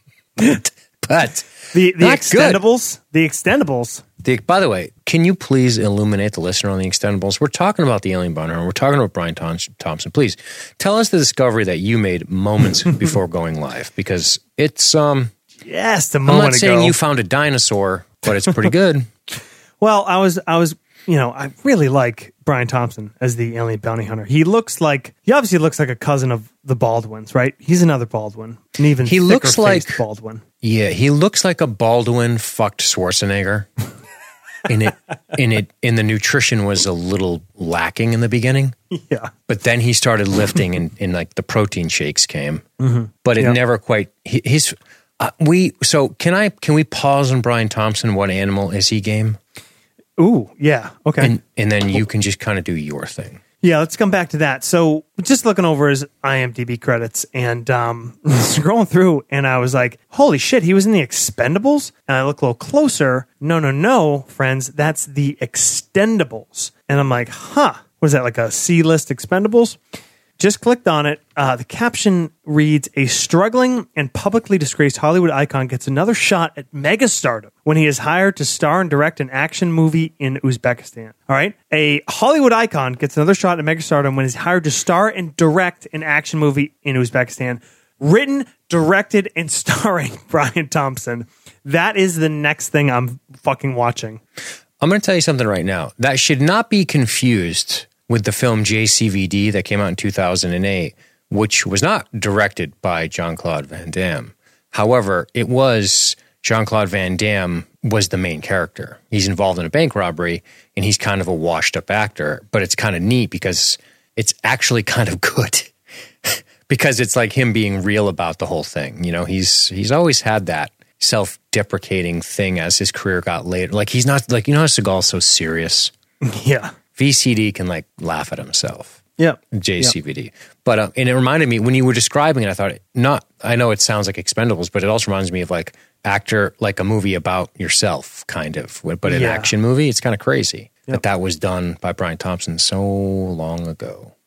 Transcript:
but The the Not good. extendables, the extendables. the, by the way, can you please illuminate the listener on the Extendables? We're talking about the alien boner and we're talking about Brian Thom- Thompson. Please tell us the discovery that you made moments before going live because it's um. Yes, the I'm moment not saying ago. you found a dinosaur, but it's pretty good. Well, I was, I was, you know, I really like Brian Thompson as the alien bounty hunter. He looks like he obviously looks like a cousin of the Baldwins, right? He's another Baldwin, an even He looks thicker-faced like- Baldwin. Yeah, he looks like a Baldwin fucked Schwarzenegger. and it and it and the nutrition was a little lacking in the beginning. Yeah, But then he started lifting and, and like the protein shakes came. But it never quite he, he's uh, we so can I can we pause on Brian Thompson what animal is he game? Ooh, yeah. Okay. And and then you can just kind of do your thing. yeah, let's come back to that. So, just looking over his IMDb credits and um, scrolling through, and I was like, holy shit, he was in the Expendables? And I look a little closer. No, no, no, friends, that's the Extendables. And I'm like, huh, what is that, like a C list Expendables? Just clicked on it. Uh, the caption reads A struggling and publicly disgraced Hollywood icon gets another shot at megastardom when he is hired to star and direct an action movie in Uzbekistan. All right. A Hollywood icon gets another shot at megastardom when he's hired to star and direct an action movie in Uzbekistan. Written, directed, and starring Brian Thompson. That is the next thing I'm fucking watching. I'm going to tell you something right now that should not be confused with the film JCVD that came out in 2008, which was not directed by Jean Claude Van Damme. However, it was Jean Claude Van Damme was the main character. He's involved in a bank robbery and he's kind of a washed up actor, but it's kind of neat because it's actually kind of good. because it's like him being real about the whole thing. You know, he's he's always had that self-deprecating thing as his career got later. Like he's not like you know how Seagal's so serious. Yeah. VCD can like laugh at himself. Yeah. JCVD. But um, and it reminded me when you were describing it, I thought not. I know it sounds like Expendables, but it also reminds me of like actor like a movie about yourself, kind of, but an Yeah. action movie. It's kind of crazy that that was done by Brian Thompson so long ago.